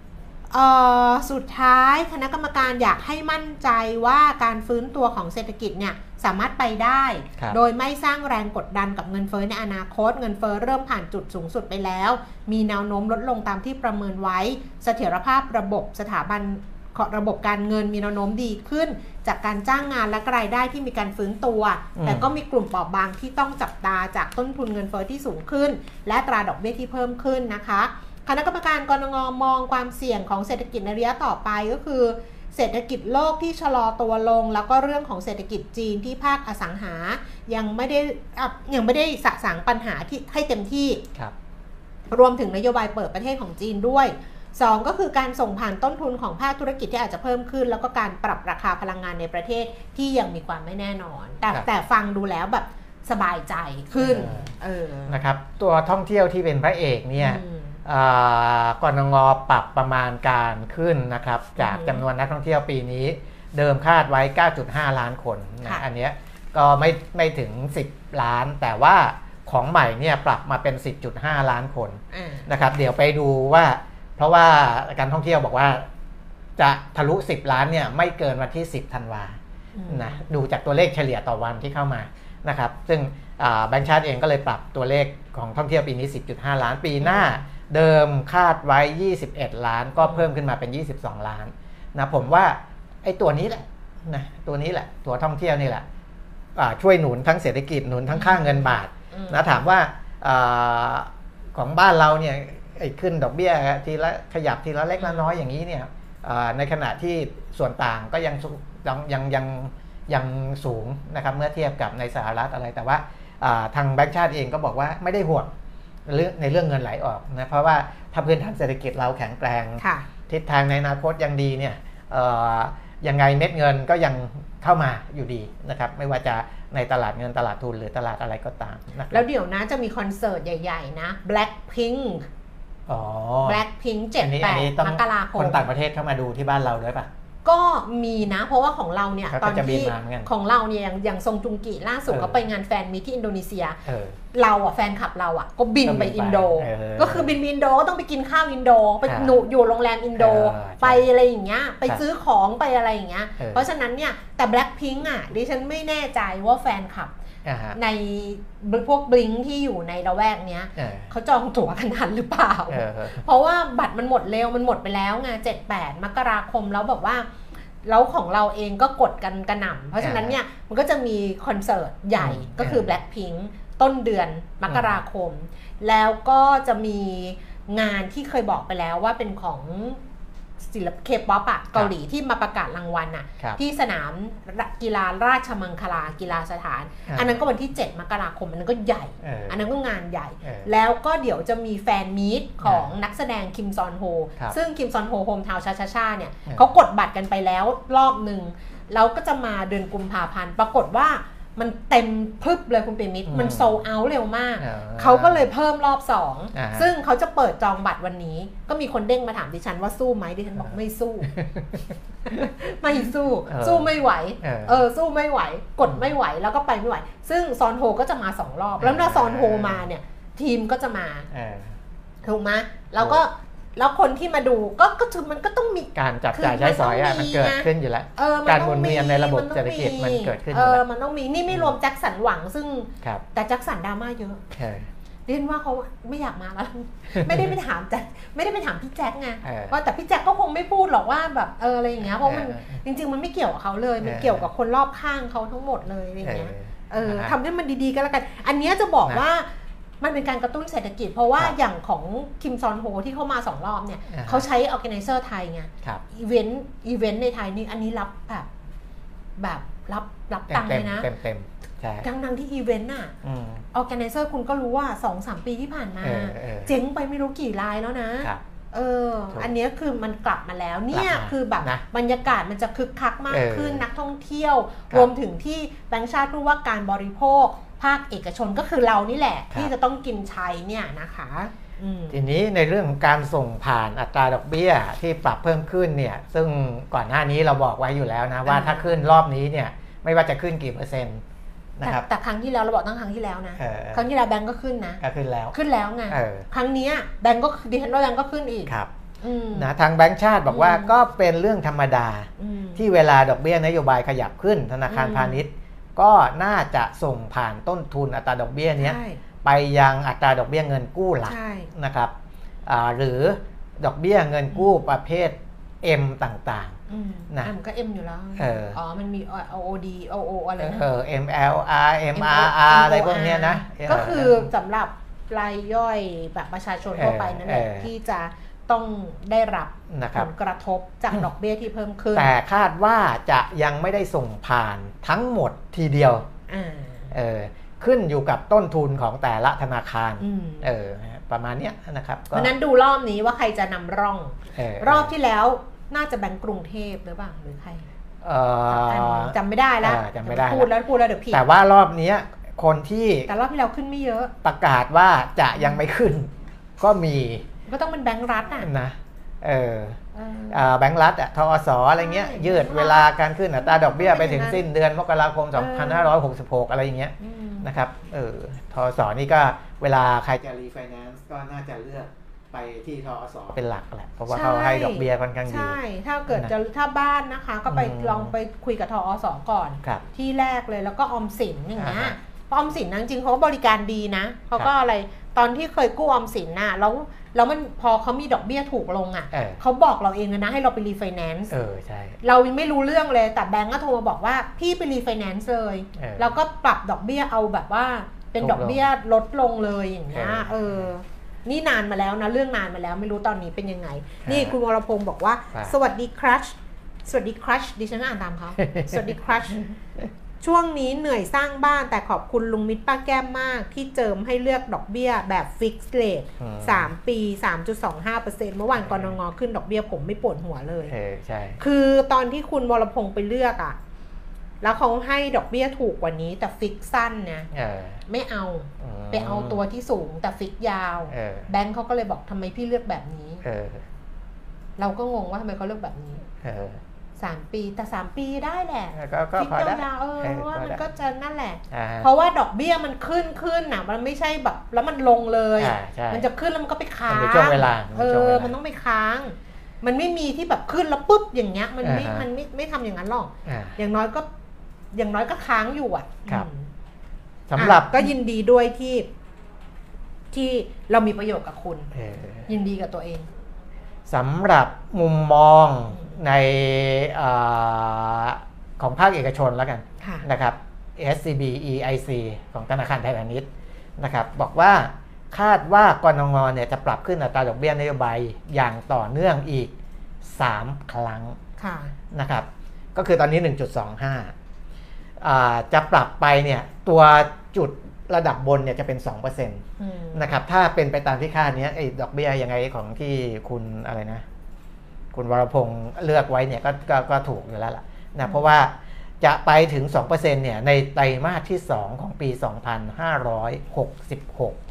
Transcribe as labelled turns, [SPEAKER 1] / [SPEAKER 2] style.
[SPEAKER 1] สุดท้ายคณะกรรมการอยากให้มั่นใจว่าการฟื้นตัวของเศรษฐกิจเนี่ยสามารถไปได้
[SPEAKER 2] ครับ
[SPEAKER 1] โดยไม่สร้างแรงกดดันกับเงินเฟ้อในอนาคต เงินเฟ้อเริ่มผ่านจุดสูงสุดไปแล้ว มีแนวโน้มลดลงตามที่ประเมินไว้ เสถียรภาพระบบสถาบันระบบการเงินมีแนวโน้มดีขึ้น จากการจ้างงานและรายได้ที่มีการฟื้นตัว
[SPEAKER 2] อืม
[SPEAKER 1] แต่ก็มีกลุ่มเปราะบางที่ต้องจับตาจากต้นทุนเงินเฟ้อที่สูงขึ้น และอัตราดอกเบี้ยที่เพิ่มขึ้นนะคะ คณะกรรมการกรงงมองความเสี่ยงของเศรษฐกิจในระยะต่อไปก็คือ เศรษฐกิจโลกที่ชะลอตัวลง แล้วก็เรื่องของเศรษฐกิจจีนที่ภาคอสังหา ยังไม่ได้อะยังไม่ได้สะสางปัญหาที่ให้เต็มที่
[SPEAKER 2] ครับ
[SPEAKER 1] รวมถึงนโยบายเปิดประเทศของจีนด้วย 2 ก็คือการส่งผ่านต้นทุนของภาคธุรกิจที่อาจจะเพิ่มขึ้น แล้วก็การปรับราคาพลังงานในประเทศที่ยังมีความไม่แน่นอน แต่
[SPEAKER 2] ครับ
[SPEAKER 1] แต่ฟังดูแล้วแบบสบายใจขึ้น
[SPEAKER 2] เอ
[SPEAKER 1] เออ
[SPEAKER 2] นะครับตัวท่องเที่ยวที่เป็นพระเอกเนี่ย
[SPEAKER 1] อืม
[SPEAKER 2] อ่า กรงปรับประมาณการขึ้นนะครับจาก
[SPEAKER 1] อือฮึ
[SPEAKER 2] จำนวนนักท่องเที่ยวปีนี้ เดิมคาดไว้ 9.5 ล้านคนนะ
[SPEAKER 1] ค่ะ
[SPEAKER 2] อันเนี้ยก็ไม่ไม่ถึง 10 ล้าน แต่ว่าของใหม่เนี่ยปรับมาเป็น 10.5 ล้านคน
[SPEAKER 1] อ่า
[SPEAKER 2] นะครับ เดี๋ยวไปดูว่า เพราะว่าการท่องเที่ยวบอกว่า จะทะลุ 10 ล้านเนี่ยไม่เกินวันที่ 10ธันวา
[SPEAKER 1] อืม
[SPEAKER 2] นะดูจากตัวเลขเฉลี่ยต่อวันที่เข้ามานะครับ ซึ่งอ่าแบงก์ชาติเองก็เลยปรับตัวเลขของท่องเที่ยวปีนี้ 10.5 ล้านปีหน้า เดิมคาดไว้ 21 ล้านก็เพิ่มขึ้นมาเป็น 22 ล้านนะผมว่าไอ้ตัวนี้แหละนะตัวนี้แหละ ตัวท่องเที่ยวนี่แหละอ่าช่วยหนุนทั้งเศรษฐกิจหนุนทั้งค่าเงินบาท
[SPEAKER 1] อืม
[SPEAKER 2] นะถามว่าอาของบ้านเราเนี่ยไอ้ขึ้นดอกเบี้ยทีละขยับทีละเล็กละน้อยอย่างนี้เนี่ยอ่าในขณะที่ส่วนต่างก็ยังสูยังยังยังยังสูงนะครับเมื่อเทียบกับในสหรัฐอะไรแต่ว่าอ่าทางแบงก์ชาติเองก็บอกว่าไม่ได้ห่วงเรื่อง ในเรื่องเงินไหลออกนะเพราะว่าถ้าพื้นฐานเศรษฐกิจเราแข็งแกร่ง
[SPEAKER 1] ค่ะ
[SPEAKER 2] ทิศทางในอนาคตยังดีเนี่ยเอ่อยังไงเม็ดเงินก็ยังเข้ามาอยู่ดีนะครับไม่ว่าจะในตลาดเงินตลาดทุนหรือตลาดอะไรก็ตามนะครับ
[SPEAKER 1] แล้วเดี๋ยวนะจะมีคอนเสิร์ตใหญ่ๆนะ Blackpink
[SPEAKER 2] อ๋อ
[SPEAKER 1] Blackpink
[SPEAKER 2] อันนี้อันนี้ต้อ
[SPEAKER 1] 7-8
[SPEAKER 2] ง
[SPEAKER 1] มกราค
[SPEAKER 2] คน
[SPEAKER 1] ม
[SPEAKER 2] ต่างประเทศเข้ามาดูที่บ้านเราด้วยป่ะ
[SPEAKER 1] ก็มีนะ เพราะว่าของเราเนี่ย
[SPEAKER 2] เขาก็
[SPEAKER 1] ตอน
[SPEAKER 2] จะบิน
[SPEAKER 1] ที่
[SPEAKER 2] มาเหมือนกัน
[SPEAKER 1] ของเราเนี่ยอย่างอย่างทรงจุงกิล่าสุด
[SPEAKER 2] เออ
[SPEAKER 1] ก็ไปงานแฟนมีที่อินโดนีเซีย
[SPEAKER 2] เออ
[SPEAKER 1] เราอะแฟนคลับเราอะก็บิน
[SPEAKER 2] ก็บิน
[SPEAKER 1] ไปอินโด
[SPEAKER 2] ไปเออ
[SPEAKER 1] ก็คือบินไปอินโดก็ต้องไปกินข้าวอินโดไป
[SPEAKER 2] อ่า
[SPEAKER 1] หนูอยู่โรงแรมอินโด
[SPEAKER 2] เออใช่
[SPEAKER 1] ไปอะไรอย่างเงี้ยไป
[SPEAKER 2] ครับ
[SPEAKER 1] ซื้อของไปอะไรอย่างเงี้ย
[SPEAKER 2] เออ
[SPEAKER 1] เพราะฉะนั้นเนี่ยแต่ Blackpink อะดิฉันไม่แน่ใจว่าแฟนคลับ
[SPEAKER 2] อ่าฮะ
[SPEAKER 1] ในพวกบลิงที่อยู่ในละแวกเนี้ย
[SPEAKER 2] เออ
[SPEAKER 1] เขาจองตั๋วกันทันหรือเปล่า
[SPEAKER 2] เออเออ
[SPEAKER 1] เพราะว่าบัตรมันหมดเร็วมันหมดไปแล้วไงเจ็ดแปดมกราคมแล้วแบบว่าแล้วของเราเองก็กดกันกระหน่ำเพราะฉะนั้นเนี่ยมันก็จะมีคอนเสิร์ตใหญ่
[SPEAKER 2] อืม
[SPEAKER 1] ก็คือ
[SPEAKER 2] เออ
[SPEAKER 1] Blackpink ต้นเดือนมกราคม แล้วก็จะมีงานที่เคยบอกไปแล้วว่าเป็นของ ศิลปเคป๊อปอะเกาหลีที่มาประกาศรางวัลอะ
[SPEAKER 2] ครับ
[SPEAKER 1] ที่สนามกีฬาราชมังคลากีฬาสถาน
[SPEAKER 2] อ่า
[SPEAKER 1] อันนั้นก็วันที่ 7 มกราคมอันนั้นก็ใหญ่
[SPEAKER 2] เออ
[SPEAKER 1] อันนั้นก็งานใหญ่
[SPEAKER 2] เออ
[SPEAKER 1] แล้วก็เดี๋ยวจะมีแฟนมีตของนักแสดงคิมซอนโฮ
[SPEAKER 2] ครับ
[SPEAKER 1] ซึ่งคิมซอนโฮโฮมทาวชาชาชาเนี่ย
[SPEAKER 2] เออ
[SPEAKER 1] เขากดบัตรกันไปแล้วรอบหนึ่งแล้วก็จะมาเดือนกุมภาพันธ์ปรากฏว่า มันเต็มพรึบเลยคุณเปรมิตร
[SPEAKER 2] อืม
[SPEAKER 1] มันโซเอาเร็วมาก
[SPEAKER 2] อ่า
[SPEAKER 1] เขาก็เลยเพิ่มรอบสอง
[SPEAKER 2] อ่า
[SPEAKER 1] ซึ่งเขาจะเปิดจองบัตรวันนี้ ก็มีคนเด้งมาถามดิฉันว่าสู้ไหมดิฉันบอกไม่สู้ ไม่สู้
[SPEAKER 2] เออ
[SPEAKER 1] สู้ไม่ไหว
[SPEAKER 2] เออ
[SPEAKER 1] เออ สู้ไม่ไหว กดไม่ไหว แล้วก็ไปไม่ไหว ซึ่งซอนโฮก็จะมาสองรอบ แล้วถ้า
[SPEAKER 2] เออ
[SPEAKER 1] ซอนโฮมาเนี่ย ทีมก็จะมา
[SPEAKER 2] เออ
[SPEAKER 1] ถูกไหมแล้วก็ แล้วคนที่มาดูก็ก็ถือมันก็ต้องมี
[SPEAKER 2] การจับจ่ายใช้สอยอะ
[SPEAKER 1] คือมัน
[SPEAKER 2] มันเกิด
[SPEAKER 1] ต้องมี
[SPEAKER 2] ขึ้นอยู่แล้ว
[SPEAKER 1] เออมัน
[SPEAKER 2] การ
[SPEAKER 1] ต้อง
[SPEAKER 2] หมุนเวียนในระบบ
[SPEAKER 1] ต้อง
[SPEAKER 2] เศรษฐกิจมันเกิดขึ้นอ
[SPEAKER 1] เอยู่อ
[SPEAKER 2] แล้ว
[SPEAKER 1] มันต้องมีนี่ไม่รวมแจ็คสันหวังซึ่ง
[SPEAKER 2] ครับ
[SPEAKER 1] แต่แจ็คสันดราม่าเยอะ
[SPEAKER 2] เออ
[SPEAKER 1] เรียนว่าเขาไม่อยากมาแล้วไม่ได้ไปถามแจ็คไม่ได้ไปถามพี่แจ็คไง
[SPEAKER 2] เออ
[SPEAKER 1] ว่าแต่พี่แจ็คก็คงไม่พูดหรอกว่าแบบเอออะไรอย่างเงี้ยเพราะมัน
[SPEAKER 2] เออ
[SPEAKER 1] จริง ๆ มันไม่เกี่ยวกับเขาเลย มัน
[SPEAKER 2] เออ
[SPEAKER 1] เกี่ยวกับคนรอบข้างเขาทั้งหมดเลยอะไรอย่าง
[SPEAKER 2] เอ
[SPEAKER 1] เงี้ย
[SPEAKER 2] อ
[SPEAKER 1] เออ
[SPEAKER 2] นะฮะ
[SPEAKER 1] ทำให้มันดีๆก็แล้วกัน อันเนี้ยจะบอก
[SPEAKER 2] นะ
[SPEAKER 1] ว่า มันเป็นการกระตุ้นเศรษฐกิจ เพราะว่า
[SPEAKER 2] ครับ
[SPEAKER 1] อย่างของคิมซอนโฮที่เข้ามาสองรอบเนี่ย
[SPEAKER 2] อ่าฮะ
[SPEAKER 1] เขาใช้ organizer ไทยไง
[SPEAKER 2] ครับ
[SPEAKER 1] อีเวนต์อีเวนต์ในไทยนี่อันนี้รับแบบแบบรับรับตังค์
[SPEAKER 2] เต็
[SPEAKER 1] เล
[SPEAKER 2] ม
[SPEAKER 1] ยนะ
[SPEAKER 2] เต็มเต็มใช่
[SPEAKER 1] ทั้งทั้งๆที่อีเวนต์น่ะ
[SPEAKER 2] อืม
[SPEAKER 1] organizer คุณก็รู้ว่า2อสปีที่ผ่านมา
[SPEAKER 2] เออเออ
[SPEAKER 1] เจ๊งไปไม่รู้กี่รายแล้วนะ
[SPEAKER 2] ครับ
[SPEAKER 1] เออ
[SPEAKER 2] ถูก
[SPEAKER 1] อันเนี้ยคือมันกลับมาแล้วเนี่ย
[SPEAKER 2] กลับมา
[SPEAKER 1] คือแบบ
[SPEAKER 2] นะ
[SPEAKER 1] บรรยากาศมันจะคึกคักมาก
[SPEAKER 2] เออ
[SPEAKER 1] ขึ้นนักท่องเที่ยว
[SPEAKER 2] ครับ
[SPEAKER 1] รวมถึงที่แบงค์ชาติพูดว่าการบริโภค ภาคเอกชนก็คือเรานี่แหละ
[SPEAKER 2] ครับ
[SPEAKER 1] ที่จะต้องกินชัยเนี่ยนะคะอืม
[SPEAKER 2] ทีนี้ในเรื่องของการส่งผ่านอัตราดอกเบี้ยที่ปรับเพิ่มขึ้นเนี่ย ซึ่งก่อนหน้านี้เราบอกไว้อยู่แล้วนะว่า
[SPEAKER 1] อ่า
[SPEAKER 2] ถ้าขึ้นรอบนี้เนี่ยไม่ว่าจะขึ้นกี่เปอร์เซ็นต์นะ
[SPEAKER 1] แต่
[SPEAKER 2] ครับ
[SPEAKER 1] แต่ครั้งที่แล้วเราบอกตั้งครั้งที่แล้วนะ
[SPEAKER 2] เออ
[SPEAKER 1] ครั้งที่แล้วแบงก์ก็ขึ้นนะ
[SPEAKER 2] ก็ขึ้นแล้ว
[SPEAKER 1] ขึ้นแล้วไง
[SPEAKER 2] เออ
[SPEAKER 1] ครั้งเนี้ยแบงก์ก็ดิฉันว่าแบงก์ก็ขึ้นอีก
[SPEAKER 2] ครับ
[SPEAKER 1] อืม
[SPEAKER 2] นะทางแบงก์ชาติบอกว่า
[SPEAKER 1] อืม
[SPEAKER 2] ก็เป็นเรื่องธรรมดา
[SPEAKER 1] อืม
[SPEAKER 2] ที่เวลาดอกเบี้ยนโยบายขยับขึ้นธนาคาร
[SPEAKER 1] อืม
[SPEAKER 2] พาณิชย์ ก็น่าจะส่งผ่านต้นทุนอัตราดอกเบี้ยเนี้ย
[SPEAKER 1] ใช่
[SPEAKER 2] ไปยังอัตราดอกเบี้ยเงินกู้หลัก
[SPEAKER 1] ใช่
[SPEAKER 2] นะครับอ่าหรือดอกเบี้ยเงินกู้ประเภท M ต่าง
[SPEAKER 1] อืม
[SPEAKER 2] นะ
[SPEAKER 1] อ่มันก็เอ็มอยู่แล้ว
[SPEAKER 2] เออ
[SPEAKER 1] อ๋อ มันมี O O D O O อะไร
[SPEAKER 2] ๆ
[SPEAKER 1] นะ
[SPEAKER 2] เออ MLR MRR อะไรพวกเนี้ยนะ
[SPEAKER 1] ก็คือสำหรับรายย่อยแบบประชาชนทั่วไปนั่นแหละ
[SPEAKER 2] เออ
[SPEAKER 1] ที่จะ ต้องได้รับ
[SPEAKER 2] นะค
[SPEAKER 1] ผ
[SPEAKER 2] รับ
[SPEAKER 1] ลกระทบจากดอกเบี้ยที่เพิ่มขึ้น
[SPEAKER 2] แต่คาดว่าจะยังไม่ได้ส่งผ่านทั้งหมดทีเดียว
[SPEAKER 1] อ่า
[SPEAKER 2] เออขึ้นอยู่กับต้นทุนของแต่ละธนาคาร
[SPEAKER 1] อืม
[SPEAKER 2] เออประมาณเนี้ยนะครับ
[SPEAKER 1] เพราะฉะนั้นดูรอบนี้ว่าใครจะนำร่อง
[SPEAKER 2] เออ
[SPEAKER 1] รอบที่แล้วน่าจะแบงก์กรุงเทพหรือเปล่าหรือใคร
[SPEAKER 2] เอ่อ
[SPEAKER 1] จำไม่ได้แล้ว
[SPEAKER 2] เออจำไม่ได้
[SPEAKER 1] พูดแล้วพูดแล้วเดี๋ยวผิด
[SPEAKER 2] แต่ว่ารอบเนี้ยคนที่
[SPEAKER 1] แต่รอบที่แล้วขึ้นไม่เยอะ
[SPEAKER 2] ประกาศว่าจะยังไม่ขึ้น ก็มี
[SPEAKER 1] ก็ต้องเป็นแบงก์รัฐอะ
[SPEAKER 2] นะเออ
[SPEAKER 1] เออ
[SPEAKER 2] อ่าแบงก์รัฐอะทอสอะไรเงี้ย
[SPEAKER 1] ใช่
[SPEAKER 2] ยืดเวลาการขึ้นอัตราดอกเบี้ยไปถึง
[SPEAKER 1] เป็นอย่างนั้น
[SPEAKER 2] สิ้นเดือนมกราคม
[SPEAKER 1] เออ
[SPEAKER 2] 2566 อะไรอย่างเงี้ย
[SPEAKER 1] อืม
[SPEAKER 2] นะครับเออทอสนี่ก็เวลาใครจะรีไฟแนนซ์ก็น่าจะเลือกไปที่ทอสเป็นหลักแหละเพราะว่าเขาให้ดอกเบี้ยค่อนข้างดี
[SPEAKER 1] ใช่ถ้าเกิด
[SPEAKER 2] นะ
[SPEAKER 1] จะถ้าบ้านนะคะ ก็ไป
[SPEAKER 2] อืม
[SPEAKER 1] ลองไปคุยกับทอสก่อน
[SPEAKER 2] ครับ
[SPEAKER 1] ที่แรกเลยแล้วก็ออมสินอย่างเงี้ย
[SPEAKER 2] อ่าฮะ
[SPEAKER 1] เพราะออมสินนะจริงๆเขาก็บริการดีนะเขาก็
[SPEAKER 2] ครับ
[SPEAKER 1] อะไรตอนที่เคยกู้ออมสินน่ะแล้ว แล้วมันพอเขามีดอกเบี้ยถูกลงอะ
[SPEAKER 2] เออ
[SPEAKER 1] เขาบอกเราเองเลยนะให้เราไปรีไฟแนนซ์
[SPEAKER 2] เออใช่
[SPEAKER 1] เรายังไม่รู้เรื่องเลยแต่แบงก์ก็โทรมาบอกว่าพี่ไปรีไฟแนนซ์เลย
[SPEAKER 2] เออ
[SPEAKER 1] แล้วก็ปรับดอกเบี้ยเอาแบบว่าเป็น
[SPEAKER 2] ถูกลง
[SPEAKER 1] ดอกเบี้ยลดลงเลยอย่างเงี้ย
[SPEAKER 2] เออ
[SPEAKER 1] เออ นี่นานมาแล้วนะเรื่องนานมาแล้วไม่รู้ตอนนี้เป็นยังไง
[SPEAKER 2] อ
[SPEAKER 1] นี่คุณวรพงศ์บอกว่า
[SPEAKER 2] ว่า
[SPEAKER 1] สวัสดีครัชสวัสดีครัชดิฉันก็อ่านตามเขาสวัสดีครัช ช่วงนี้เหนื่อยสร้างบ้านแต่ขอบคุณลุงมิตรป้าแก้มมากที่เจิมให้เลือกดอกเบี้ยแบบฟิกซ์เลท
[SPEAKER 2] อืม
[SPEAKER 1] สามปี3.25%เมื่อวานกรงงขึ้นดอกเบี้ยผมไม่ปวดหัวเลย
[SPEAKER 2] เออใช่
[SPEAKER 1] คือตอนที่คุณวรพงศ์ไปเลือกอะแล้วเขาให้ดอกเบี้ยถูกกว่านี้แต่ฟิกสั้นนะ
[SPEAKER 2] เออ
[SPEAKER 1] ไม่เอา
[SPEAKER 2] ม
[SPEAKER 1] ไปเอาตัวที่สูงแต่ฟิกยาว
[SPEAKER 2] เออ
[SPEAKER 1] แบงค์เขาก็เลยบอกทำไมพี่เลือกแบบนี้
[SPEAKER 2] เออ
[SPEAKER 1] เราก็งงว่าทำไมเขาเลือกแบบนี้
[SPEAKER 2] เออ
[SPEAKER 1] สามปีแต่สามปีได้แหละ
[SPEAKER 2] ก็ก็
[SPEAKER 1] ฟิก
[SPEAKER 2] พอได้
[SPEAKER 1] ยาวๆเออ
[SPEAKER 2] เออ
[SPEAKER 1] ว่า
[SPEAKER 2] พอ
[SPEAKER 1] มัน
[SPEAKER 2] ได้
[SPEAKER 1] ก็จะนั่นแหละ
[SPEAKER 2] อ่า
[SPEAKER 1] เพราะว่าดอกเบี้ยมันขึ้นขึ้นน่ะมันไม่ใช่แบบแล้วมันลงเลย
[SPEAKER 2] อ่าใช่
[SPEAKER 1] มันจะขึ้นแล้วมันก็ไปค้าง
[SPEAKER 2] มันมีช่วงเวลา
[SPEAKER 1] เอ
[SPEAKER 2] มีช่วง
[SPEAKER 1] อ
[SPEAKER 2] เวลามั
[SPEAKER 1] มันต้องไปค้าง มันไม่มีที่แบบขึ้นแล้วปุ๊บอย่างเงี้ย มันไม่
[SPEAKER 2] อ่าฮะ
[SPEAKER 1] มันไม่ไม่ทำอย่างนั้นหรอก
[SPEAKER 2] อ่า
[SPEAKER 1] อย่างน้อยก็ อย่างน้อยก็ค้างอยู่อะ
[SPEAKER 2] ครับ
[SPEAKER 1] อืม
[SPEAKER 2] สำหรับ
[SPEAKER 1] อะก็ยินดีด้วยที่ ที่เรามีประโยชน์กับคุณ
[SPEAKER 2] เออ
[SPEAKER 1] ยินดีกับตัวเอง
[SPEAKER 2] สำหรับมุมมอง ในอาของภาคเอกชนแล้วกัน
[SPEAKER 1] ค่ะ
[SPEAKER 2] นะครับ SCB EIC ของธนาคารไทยพาณิชย์นะครับบอกว่าคาดว่ากรงงเนี่ยจะปรับขึ้นอัตราดอกเบี้ยนโยบายอย่างต่อเนื่องอีก 3 ครั้ง
[SPEAKER 1] ค่ะ
[SPEAKER 2] นะครับ ก็คือตอนนี้ 1.25อ่าจะปรับไปเนี่ยตัวจุดระดับบนเนี่ยจะเป็น2%
[SPEAKER 1] อืม
[SPEAKER 2] นะครับถ้าเป็นไปตามที่คาดเนี้ยไอ้ดอกเบี้ยยังไงของที่คุณอะไรนะ คุณวรพงศ์เลือกไว้เนี่ยก็ก็ก็ถูกอยู่แล้วล่ะนะเพราะว่าจะไปถึง 2%เนี่ยในไตรมาสที่ 2 ของปี 2566